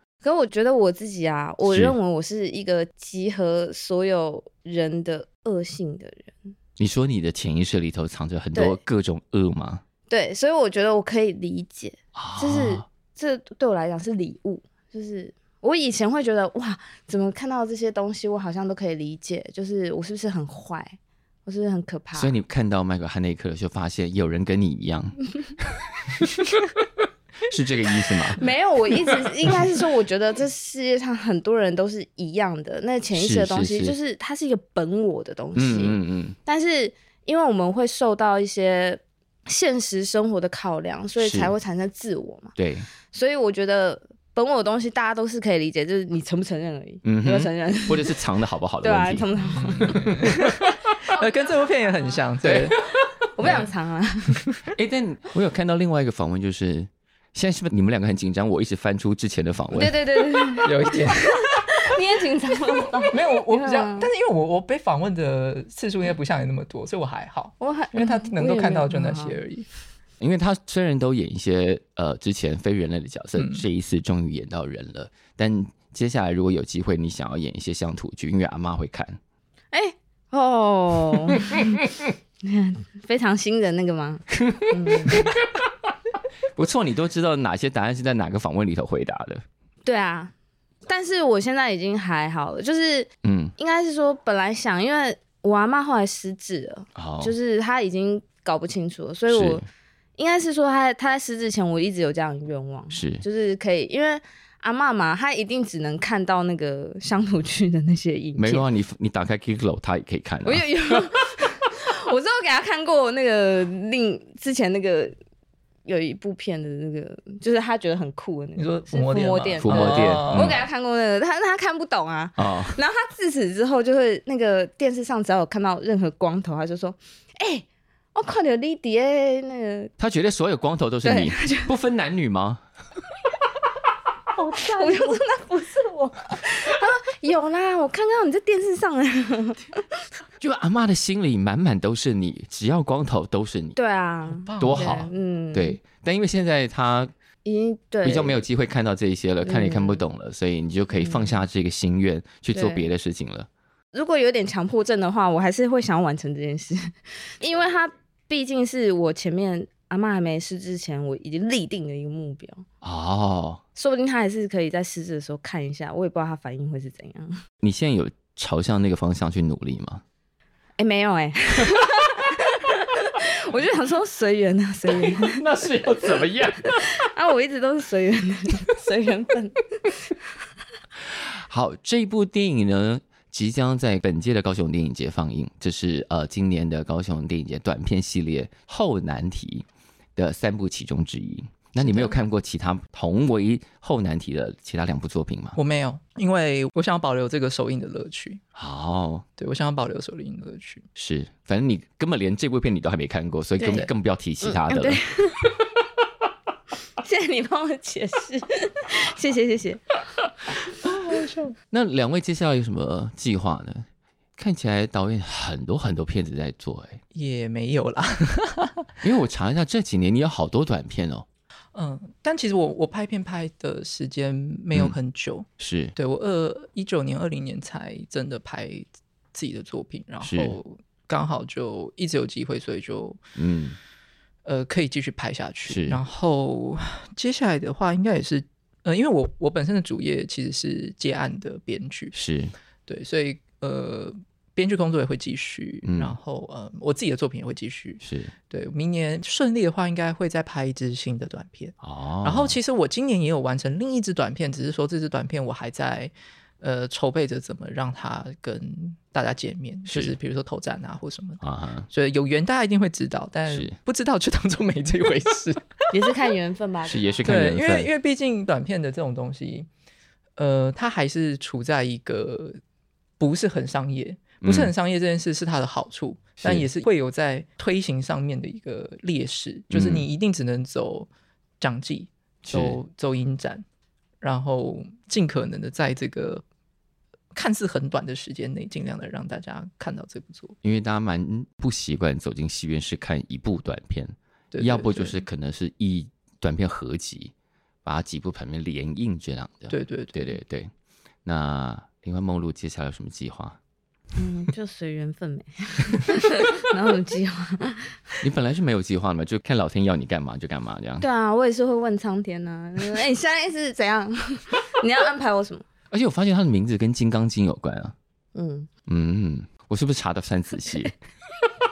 可我觉得我自己啊，我是认为我是一个集合所有人的恶性的人，你说你的潜意识里头藏着很多对各种恶吗？对，所以我觉得我可以理解，啊就是、这对我来讲是礼物，就是。我以前会觉得哇，怎么看到这些东西，我好像都可以理解，就是我是不是很坏，我是不是很可怕？所以你看到迈克尔汉内克的时候，发现有人跟你一 样，是这个意思吗？没有，我一直应该是说，我觉得这世界上很多人都是一样的，那潜意识的是东西是是就是它是一个本我的东西，嗯嗯但是因为我们会受到一些现实生活的考量，所以是才会产生自我嘛嗯，。对，所以我觉得本我的东西大家都是可以理解，就是你承不承认而已，嗯有没有哼 承认？或者是藏的好不好的 对啊，问你题。承不承认？ 呃，跟这部片也很像，对， 我不想藏 啊。哎、但我有看到另外一个访问，就是现在是不是你们两个很紧张？我一直翻出之前的访问，对对对对，对有一 点你也紧张吗？没有我我比较没有啊，但是因为我我被访问的次数应该不像你那么多，所以我还好， 嗯我很因为他能够看到就那。我也没些有而已。因为他虽然都演一些呃之前非人类的角色，嗯这一次终于演到人了，但接下来如果有机会，你想要演一些乡土剧，因为阿妈会看。哎、哦， 非常新的那个吗？嗯不错，你都知道哪些答案是在哪个访问里头回答的。 对啊，但是我现在已经还好了，就是嗯，应该是说本来想，因为我阿妈后来失智了，好，就是她已经搞不清楚了，所以哦是我应该是说她她在失智前，我一直有这样的愿望，是就是可以，因为阿嬷嘛，她一定只能看到那个乡土剧的那些影没片，有啊，你你打开 Kiklo，他也可以看、啊。我有有，我之后给他看过那个另之前那个有一部片的那个，就是他觉得很酷的那你个说，是伏魔殿吗？殿，伏魔殿哦嗯我给他看过那个，他他看不懂啊。啊、然后他自此之后，就会那个电视上只要有看到任何光头，他就说：“哎、我看到你伫诶那个，他觉得所有光头都是 对你， 不分男女吗？我就说那不是我。” 他说：“有啦，我看到你在电视上啊。就阿妈的心里满满都是你，只要光头都是”你， 对啊，棒多耶好对嗯，，对。但因为现在他已经对比较没有机会看到这一些了，嗯看也看不懂了，所以你就可以放下这个心愿去做对别的事情了。如果有点强迫症的话，我还是会想要完成这件事， 因为它毕竟是我前面阿嬷还没失之前，我已经立定的一个目标。哦，说不定他还是可以在失智的时候看一下，我也不知道他反应会是怎样。 你现在有朝向那个方向去努力吗？哎、没有哎、 我就想说随缘啊，随缘啊 那是要怎么样？ 啊，我一直都是随缘的，随缘分。好，这部电影呢，即将在本届的高雄电影节放映，这是呃今年的高雄电影节短片系列《后难题》的三部其中之一。那你没有看过其他同为后难题的其他两部作品吗？我没有，因为我想要保留这个首映的乐趣。好，对我想要保留首映的乐趣。是，反正你根本连这部片你都还没看过，所以根对更不要提其他的了。嗯对 谢谢你帮我解 释，谢谢谢谢。 那两位接下来有什么计划呢？看起来导演很多很多片子在做、欸，也没有啦， 因为我查一下这几年你有好多短片哦，嗯，但其实我我拍片拍的时间没有嗯很久，是对我二一九年、二零年才真的拍自己的作品，然是后刚好就一直有机会，所以就嗯，呃可以继续拍下去。是然后接下来的话，应该也是呃，因为我我本身的主业其实是接案的编剧，是对，所以呃编剧工作也会继续，嗯然后呃我自己的作品也会继续。是对，明年顺利的话，应该会再拍一支新的短片。哦。然后其实我今年也有完成另一支短片，只是说这支短片我还在呃筹备着怎么让它跟大家见面，就是是比如说投展啊或什么的。啊哈，所以有缘大家一定会知道，但是不知道就当做没这回事。也是看缘分吧，是也是看对，缘因为分，因为毕竟短片的这种东西，呃，它还是处在一个不是很商业，不是很商业这件事是它的好处，嗯但是也是会有在推行上面的一个劣势，就是你一定只能走奖季、嗯是走走影展，然后尽可能的在这个。看似很短的时间内，尽量的让大家看到这部作品。因为大家蛮不习惯走进戏院是看一部短片，对要对不就对是可能是一短片合集，把几部短片连映这样的。对对对对对。那另外梦露接下来有什么计划？嗯，就随缘分呗。 然后有计划？你本来是没有计划的嘛，就看老天要你干嘛就干嘛这样。对啊，我也是会问苍天呐、啊。哎、你现在是怎 样？你要安排我什么？而且我发现他的名字跟《金刚经》有关啊。嗯，嗯，我是不是查的算仔 细？